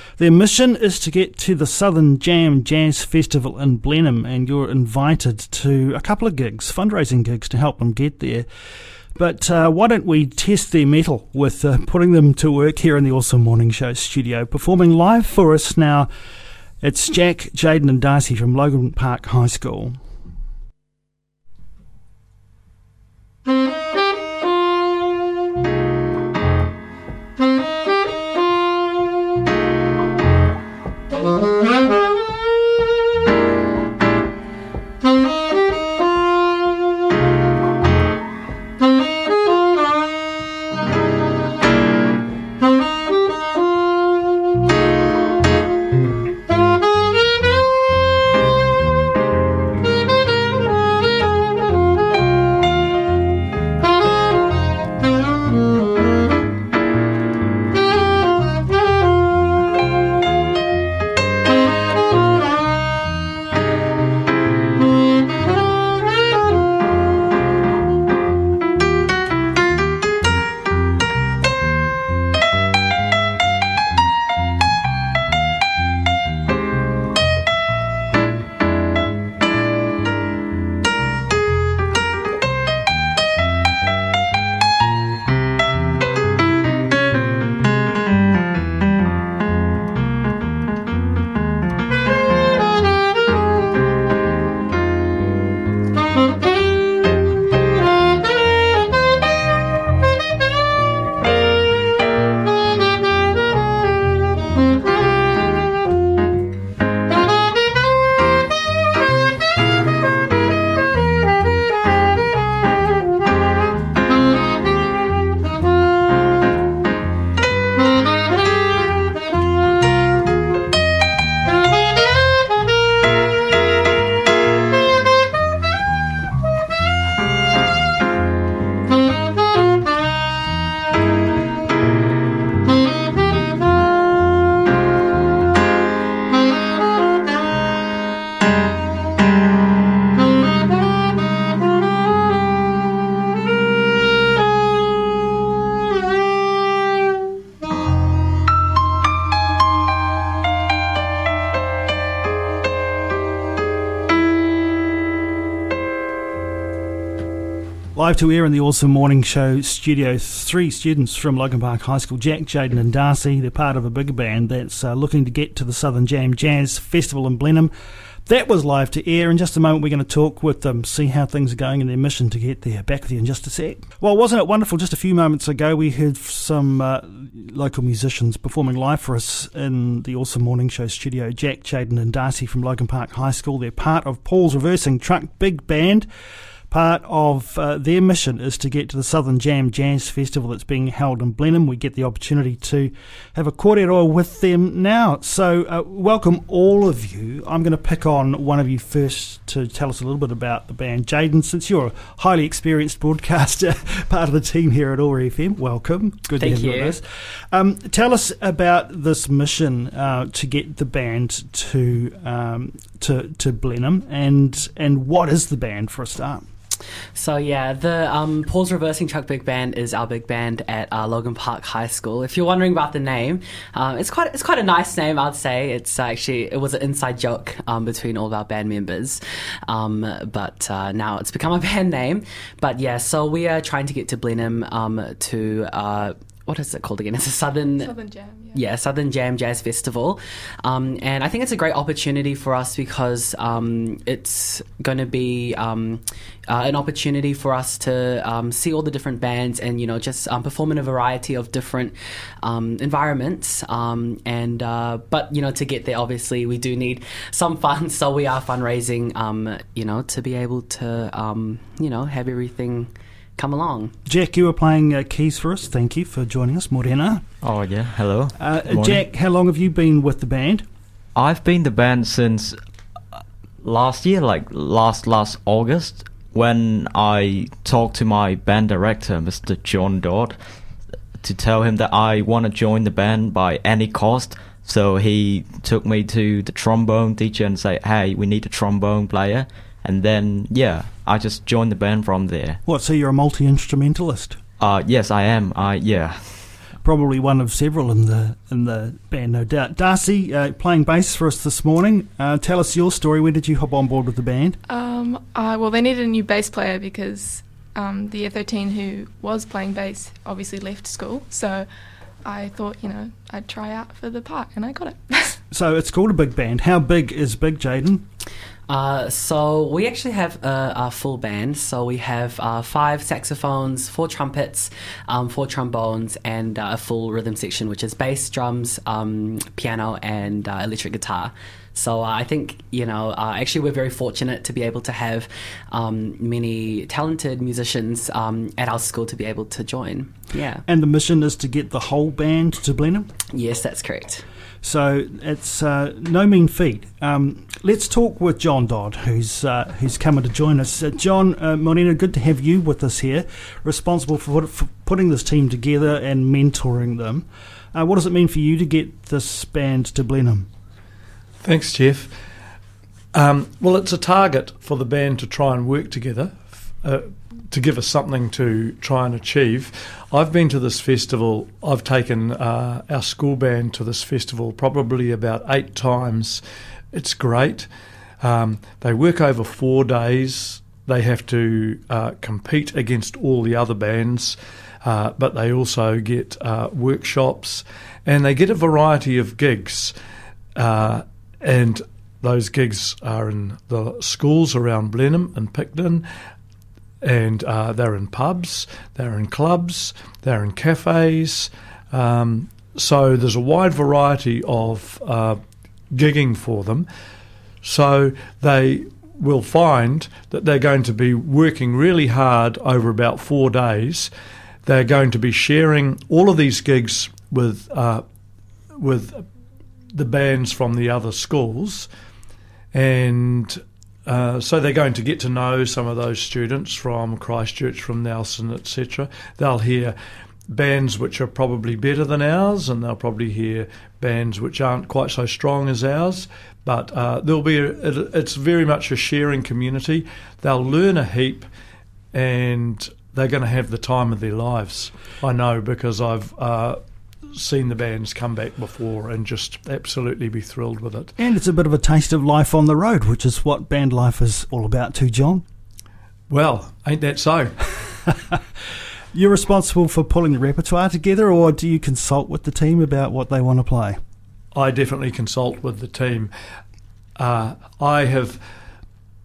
Their mission is to get to the Southern Jam Jazz Festival in Blenheim, and you're invited to a couple of gigs, fundraising gigs, to help them get there. But uh, why don't we test their mettle with uh, putting them to work here in the OARsome Morning Show studio, performing live for us now. It's Jack, Jayden, and Darcy from Logan Park High School. Live to air in the OARsome Morning Show studio, three students from Logan Park High School, Jack, Jayden, and Darcy. They're part of a bigger band that's uh, looking to get to the Southern Jam Jazz Festival in Blenheim. That was live to air. In just a moment, we're going to talk with them, see how things are going in their mission to get there. Back with you in just a sec. Well, wasn't it wonderful? Just a few moments ago, we heard some uh, local musicians performing live for us in the OARsome Morning Show studio. Jack, Jaden, and Darcy from Logan Park High School. They're part of Paul's Reversing Truck Big Band part of uh, their mission is to get to the Southern Jam Jazz Festival that's being held in Blenheim. We get the opportunity to have a kōrero with them now. So, uh, welcome all of you. I'm going to pick on one of you first to tell us a little bit about the band. Jayden, since you're a highly experienced broadcaster, part of the team here at OAR FM, welcome. Good Thank to have you. With um, tell us about this mission uh, to get the band to um, to to Blenheim, and and what is the band for a start? So yeah, the um, Paul's Reversing Truck Big Band is our big band at uh, Logan Park High School. If you're wondering about the name, um, it's quite it's quite a nice name, I'd say. It's actually it was an inside joke um, between all of our band members, um, but uh, now it's become a band name. But yeah, so we are trying to get to Blenheim um, to. Uh, what is it called again? It's a Southern Southern Jam yeah, Southern Jam Jazz Festival. Um, and I think it's a great opportunity for us because um, it's going to be um, uh, an opportunity for us to um, see all the different bands and, you know, just um, perform in a variety of different um, environments. and, uh, but, you know, to get there, obviously, we do need some funds. So we are fundraising, you know, to be able to, you know, have everything come along. Jack, you were playing uh, keys for us. Thank you for joining us, Morena. Oh yeah, hello. Uh, Jack, how long have you been with the band? I've been the band since uh, last year, like last last August, when I talked to my band director, Mr. John Dodd, to tell him that I want to join the band by any cost. So he took me to the trombone teacher and said, "Hey, we need a trombone player." And then yeah, I just joined the band from there. What? So you're a multi instrumentalist? Uh, yes, I am. I yeah. Probably one of several in the in the band, no doubt. Darcy, uh, playing bass for us this morning. Uh, tell us your story. When did you hop on board with the band? Um, uh, well, they needed a new bass player because um, the year 13 who was playing bass obviously left school. So I thought, you know, I'd try out for the part, and I got it. So it's called a big band. How big is Big Jayden? Uh, so we actually have a, a full band. So we have uh, five saxophones, four trumpets, um, four trombones, and uh, a full rhythm section, which is bass, drums, um, piano, and uh, electric guitar. So uh, I think you know, uh, actually, we're very fortunate to be able to have um, many talented musicians um, at our school to be able to join. Yeah. And the mission is to get the whole band to Blenheim. Yes, that's correct. So it's uh, no mean feat. Um, let's talk with John Dodd, who's uh, who's coming to join us. Uh, John uh, Morena, good to have you with us here, responsible for, for putting this team together and mentoring them. Uh, what does it mean for you to get this band to Blenheim? Thanks, Jeff. Um, well, it's a target for the band to try and work together uh, to give us something to try and achieve. I've been to this festival, I've taken uh, our school band to this festival probably about eight times. It's great. Um, they work over four days. They have to uh, compete against all the other bands, uh, but they also get uh, workshops and they get a variety of gigs. Uh, and those gigs are in the schools around Blenheim and Picton, and uh, they're in pubs, they're in clubs, they're in cafes. Um, so there's a wide variety of uh, gigging for them. So they will find that they're going to be working really hard over about four days. They're going to be sharing all of these gigs with uh, with the bands from the other schools, and uh, so they're going to get to know some of those students from Christchurch, from Nelson, etc. They'll hear bands which are probably better than ours, and they'll probably hear bands which aren't quite so strong as ours. But uh, there'll be a, it's very much a sharing community. They'll learn a heap, and they're going to have the time of their lives. I know because I've uh, seen the bands come back before and just absolutely be thrilled with it. And it's a bit of a taste of life on the road, which is what band life is all about, too, John. Well, ain't that so? You're responsible for pulling the repertoire together, or do you consult with the team about what they want to play? I definitely consult with the team. Uh, I have,